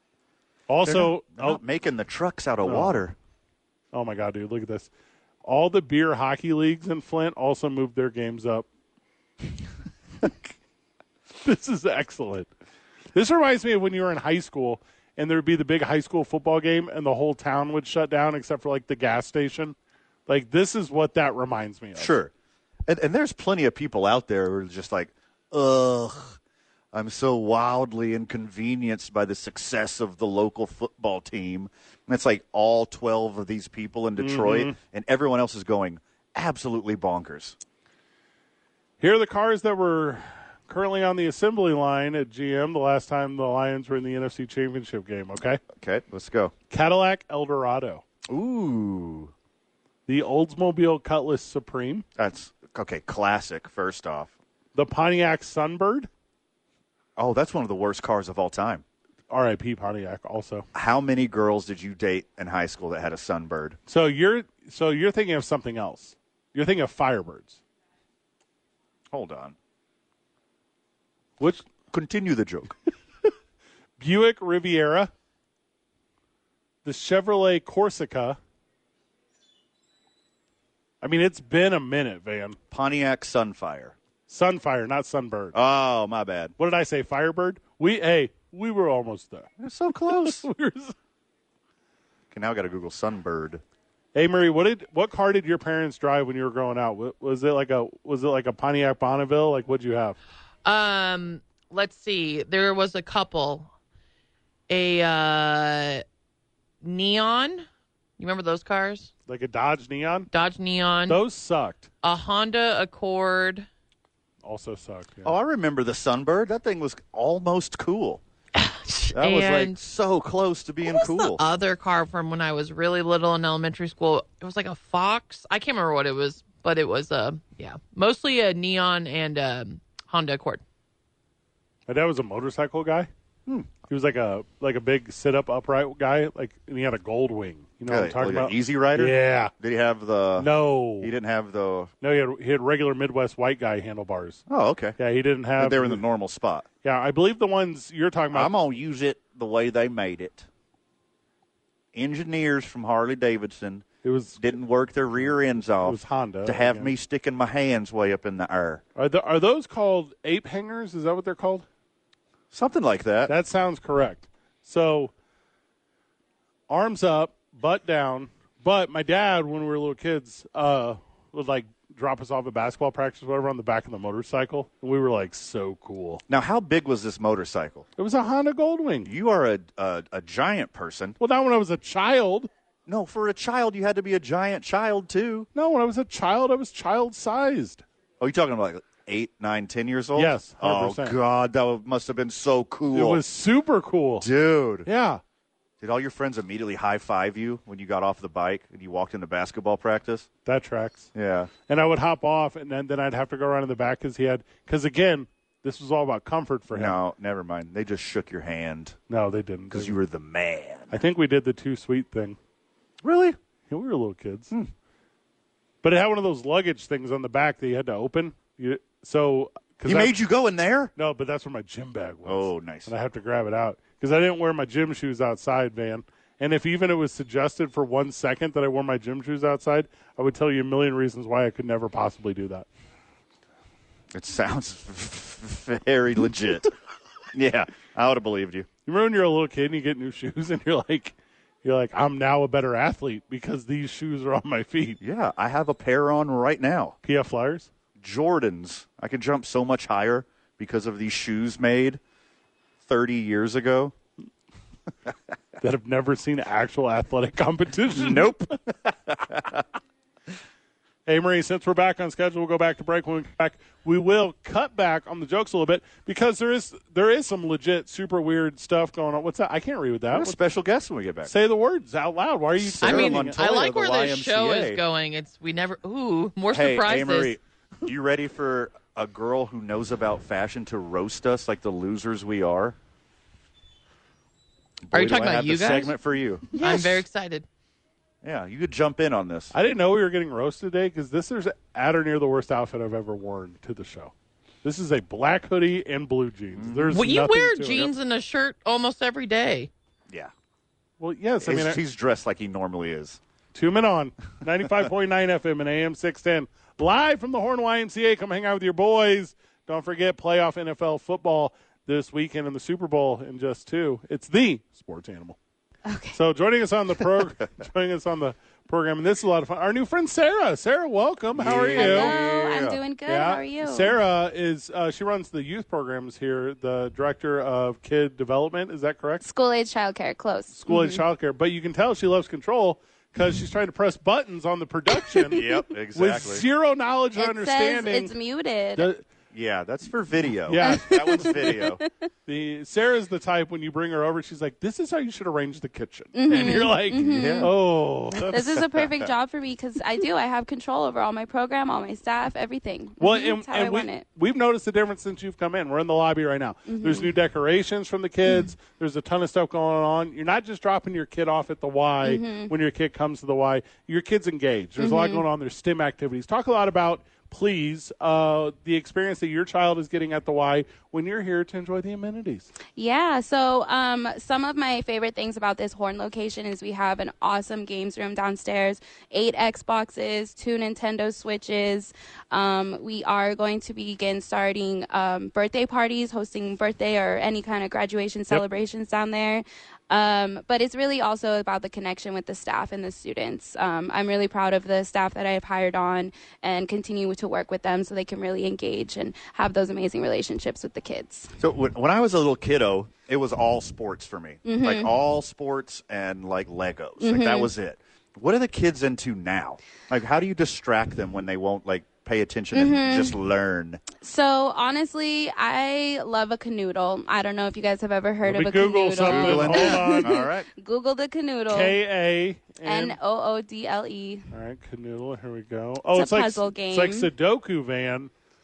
Also, They're not making the trucks out of water. Oh my god, dude, look at this. All the beer hockey leagues in Flint also moved their games up. this is excellent. This reminds me of when you were in high school and there'd be the big high school football game and the whole town would shut down except for like the gas station. Like this is what that reminds me of. Sure. And, and there's plenty of people out there who are just like, ugh, I'm so wildly inconvenienced by the success of the local football team. And it's like all 12 of these people in Detroit, Mm-hmm. and everyone else is going absolutely bonkers. Here are the cars that were currently on the assembly line at GM the last time the Lions were in the NFC Championship game, okay? Okay, let's go. Cadillac Eldorado, Ooh. the Oldsmobile Cutlass Supreme, That's okay. Classic, first off. the Pontiac Sunbird, Oh, that's one of the worst cars of all time. R.I.P. Pontiac. Also, How many girls did you date in high school that had a sunbird? so you're so you're thinking of something else. You're thinking of Firebirds. Hold on. Which Continue the joke. Buick Riviera, the Chevrolet Corsica. I mean, it's been a minute, Van. Pontiac Sunfire. Sunfire, not Sunbird. Oh, my bad. what did I say? Firebird. We hey, we were almost there. We're so close. okay, We were s- now I got to Google Sunbird. hey, Murray, what did what car did your parents drive when you were growing out? Wa- Was it like a was it like a Pontiac Bonneville? Like what'd you have? Um, let's see. There was a couple. A uh Neon. You remember those cars? Like a Dodge Neon. Dodge Neon. Those sucked. a Honda Accord. Also sucked. yeah. Oh, I remember the Sunbird. That thing was almost cool. That was like and so close to being what was cool. the other car from when I was really little in elementary school? It was like a Fox. I can't remember what it was, but it was uh, yeah, mostly a Neon and um, Honda Accord. My dad was a motorcycle guy. Hmm. He was like a like a big sit up upright guy, like and he had a gold wing. You know what Yeah, I'm talking like an about? Easy Rider? Yeah. Did he have the? No. he didn't have the. No, he had, he had regular Midwest white guy handlebars. Oh, okay. Yeah, he didn't have. But they were in the normal spot. yeah, I believe the ones you're talking about. I'm gonna use it the way they made it. Engineers from Harley Davidson it was. didn't work their rear ends off. was Honda, to have yeah. me sticking my hands way up in the air, Are, the, are those called ape hangers? Is that what they're called? something like that. That sounds correct. So, arms up, butt down. But my dad, when we were little kids, uh, would like drop us off at basketball practice, whatever, on the back of the motorcycle. And we were like so cool. now, how big was this motorcycle? It was a Honda Goldwing. You are a, a a giant person. Well, not when I was a child. No, for a child, you had to be a giant child too. No, when I was a child, I was child sized. Oh, you talking about like eight, nine, ten years old? Yes, Oh 100%. God, that wa- must have been so cool, It was super cool. dude. Yeah. Did all your friends immediately high five you when you got off the bike and you walked into basketball practice? That tracks. Yeah. and I would hop off, and then, then I'd have to go around in the back because he had because again, this was all about comfort for him. No, never mind. They just shook your hand No, they didn't. because They- you were the man. I think we did the too sweet thing. Really? Yeah, we were little kids, Hmm. but it had one of those luggage things on the back that you had to open. You, so He made you go in there? no, but that's where my gym bag was. Oh, nice. and I have to grab it out because I didn't wear my gym shoes outside, Van. And if even it was suggested for one second that I wore my gym shoes outside, I would tell you a million reasons why I could never possibly do that. It sounds very legit. yeah, I would have believed you. You remember when you're a little kid and you get new shoes and you're like, you're like, I'm now a better athlete because these shoes are on my feet. Yeah, I have a pair on right now. PF Flyers. Jordans. I can jump so much higher because of these shoes made 30 years ago. that have never seen actual athletic competition. Nope. Hey, Marie, since we're back on schedule, we'll go back to break. When we come back, we will cut back on the jokes a little bit because there is there is some legit super weird stuff going on. What's that? I can't read with that. a What- special guest when we get back. Say the words out loud. Why are you? Sarah I mean, Montoya, I like the where this show YMCA. is going. It's we never ooh more Hey, surprises. Marie, you ready for a girl who knows about fashion to roast us like the losers we are? Are Boy, you do talking I about have you the guys? segment for you. I'm very excited. Yeah, you could jump in on this. I didn't know we were getting roasted today because this is at or near the worst outfit I've ever worn to the show. This is a black hoodie and blue jeans. There's Well, Mm. you nothing wear to it. jeans and a shirt almost every day. Yeah. Well, yes. I He's- mean, I- he's dressed like he normally is. Two men on 95.9 FM and AM 610. Live from the Horn YMCA. Come hang out with your boys. Don't forget playoff NFL football this weekend and the Super Bowl in just two. It's the sports animal. Okay. So joining us on the program, joining us on the program, and this is a lot of fun. Our new friend Sarah. Sarah, welcome. How are you? Hello, I'm doing good. Yeah. How are you? Sarah is uh, she runs the youth programs here, the director of kid development. Is that correct? School age childcare, close. School age childcare. But you can tell she loves control because she's trying to press buttons on the production. Yep, with exactly. zero knowledge or It understanding. says it's muted. the, yeah, that's for video. Yeah. that one's video. the Sarah's the type when you bring her over, she's like, "This is how you should arrange the kitchen," Mm-hmm. and you're like, "Oh, that's- this is a perfect job for me because I do. I have control over all my program, all my staff, everything. Well, Mhm. and, That's how and I we, want it. Mm-hmm. we've noticed the difference since you've come in. We're in the lobby right now. There's new decorations from the kids. There's a ton of stuff going on. You're not just dropping your kid off at the Y Mm-hmm. when your kid comes to the Y. Your kid's engaged. There's a lot going on. There's STEM activities. Talk a lot about, please, uh, the experience that your child is getting at the Y when you're here to enjoy the amenities. Yeah. So, um, some of my favorite things about this Horn location is we have an awesome games room downstairs, eight Xboxes, two Nintendo Switches. Um, we are going to begin starting um, birthday parties, hosting birthday or any kind of graduation celebrations down there. Um, but it's really also about the connection with the staff and the students. Um, I'm really proud of the staff that I've hired on and continue to work with them so they can really engage and have those amazing relationships with the kids. So when, when I was a little kiddo, it was all sports for me, Mm-hmm. like all sports and like Legos. Like that was it. What are the kids into now? Like, how do you distract them when they won't like pay attention Mm-hmm. and just learn? So honestly, I love a canoodle. I don't know if you guys have ever heard Let me of a Google canoodle. something. Google it. Hold on. All right. Google the canoodle. K A N O O D L E. All right, canoodle. Here we go. Oh, it's, a like puzzle it's like game. Sudoku, Van.